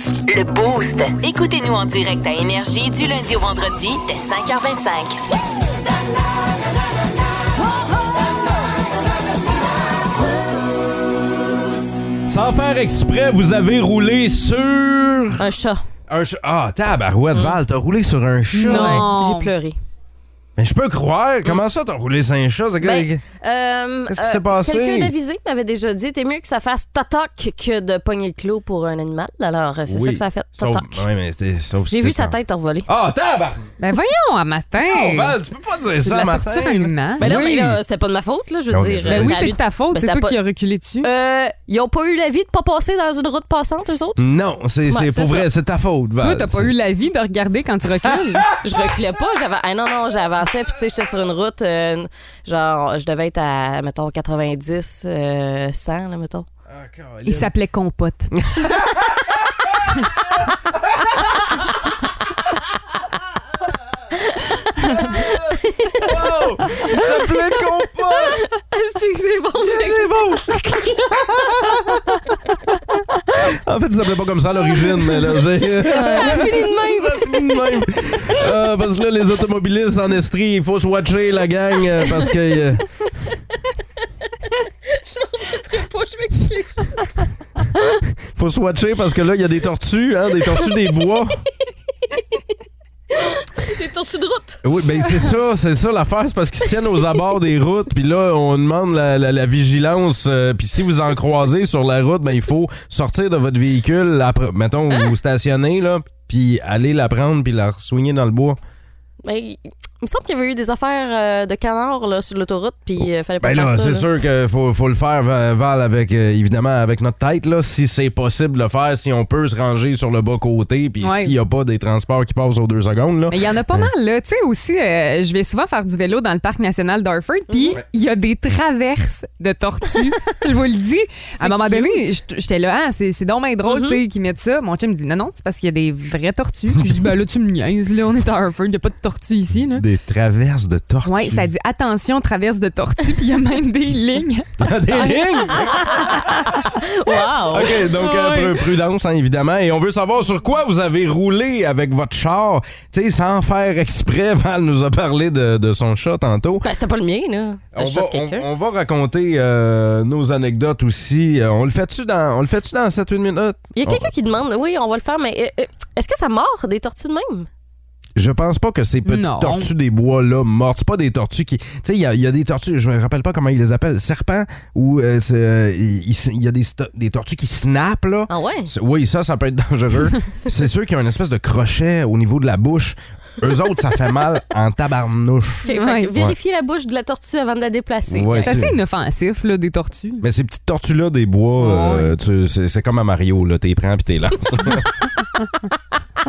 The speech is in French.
Le Boost. Écoutez-nous en direct à Énergie du lundi au vendredi dès 5h25. Sans faire exprès, vous avez roulé sur Un chat. un ch- Ah, tabarouette, Val, t'as roulé sur un chat. Mm. Non. Oh. J'ai pleuré. Mais je peux croire, comment ça t'as roulé sur un chat? C'est que- Ben, euh, Qu'est-ce qui euh, s'est passé? Quelqu'un d'avisé m'avait déjà dit t'es mieux que ça fasse totoc que de pogner le clou pour un animal. Alors, euh, c'est Oui. ça que ça a fait. Sauf- Totoc. ouais, mais c'était- sauf si J'ai vu c'était sa quand- tête envoler. Ah, tabarouette! Ben voyons, à matin. Oh, Val, tu peux pas dire c'est de ça, la matin. torture à l'humain. Mais Ben là, Oui. mais là, c'était pas de ma faute, là, je veux Non, mais dire. je- Ben euh, oui, c'est à c'est lui de ta faute. Ben, c'est t'as toi pas- qui as reculé dessus. Euh, ils ont pas eu la vie de pas passer dans une route passante, eux autres. Non, c'est Ouais, c'est c'est pour ça. vrai, c'est ta faute, Val. Toi, t'as pas eu l'avis de regarder quand tu recules. Je reculais pas, j'avais. Ah non, non, j'avançais, puis tu sais, j'étais sur une route, euh, genre, je devais être à, mettons, 90, euh, 100, là, mettons. Ah, Caroline. Il s'appelait Compote. Wow! Il s'appelait compas! c'est c'est bon. C'est bon! en fait, il s'appelait pas comme ça à l'origine, mais là, c'est... même. Euh, parce que là, les automobilistes en Estrie, il faut se watcher, la gang, euh, parce que. euh, faut se watcher parce que là, il y a des tortues, hein, des tortues des bois. Des tortues de route. Oui, ben c'est ça, c'est ça l'affaire, c'est parce qu'ils tiennent aux abords des routes, puis là, on demande la, la- la vigilance, euh, puis si vous en croisez sur la route, ben il faut sortir de votre véhicule, la pre- mettons, Hein? vous stationner, là, puis aller la prendre, puis la soigner dans le bois. Ben, il il me semble qu'il y avait eu des affaires euh, de canards là, sur l'autoroute, puis euh, fallait pas Ben faire là, ça. c'est là. sûr qu'il faut, faut le faire, Va- Val, avec, euh, évidemment, avec notre tête, là, si c'est possible de le faire, si on peut se ranger sur le bas-côté, puis Ouais. s'il n'y a pas des transports qui passent aux deux secondes, là. Mais il y en a pas mal, là. Tu sais, aussi, euh, je vais souvent faire du vélo dans le parc national d'Harford, puis il y a des traverses de tortues. je vous le dis. À un moment donné, j't- j'étais là, ah, c'est c'est donc bien drôle, Mm-hmm. tu sais, qu'ils mettent ça. Mon chum me dit, non, non, c'est parce qu'il y a des vraies tortues. Puis je dis, ben là, tu me niaises, là, on est à Harford, il n'y a pas de tortues ici, là. Des traverses de tortues. Ouais, ça dit attention, traverse de tortues, puis il y a même des lignes. des Ah, lignes! Wow! OK, donc euh, pr- prudence, hein, évidemment. Et on veut savoir sur quoi vous avez roulé avec votre char. Tu sais, sans faire exprès, Val nous a parlé de, de son chat tantôt. Ben, c'était pas le mien, là. C'était On le va, chat de on, quelqu'un. on va raconter euh, nos anecdotes aussi. Euh, on le fait-tu dans, on le fait-tu dans 7-8 minutes? Il y a quelqu'un qui demande, oui, on va le faire, mais euh, euh, est-ce que ça mord des tortues de même? Je pense pas que ces petites Non. tortues des bois là mortes, c'est pas des tortues qui, tu sais, il y, a- il y a des tortues, je me rappelle pas comment ils les appellent, serpents ou euh, c'est, euh, il il- il y a des, sto- des tortues qui snappent là. Ah ouais? C'est- Oui, ça, ça peut être dangereux. c'est sûr qu'il y a une espèce de crochet au niveau de la bouche. Eux autres, ça fait mal en tabarnouche. Ok, fait que Ouais. Vérifier la bouche de la tortue avant de la déplacer. Ouais, C'est assez inoffensif, là, des tortues. Mais ces petites tortues-là des bois, euh, tu- c'est c'est comme à Mario, là. T'es prends puis t'es lance.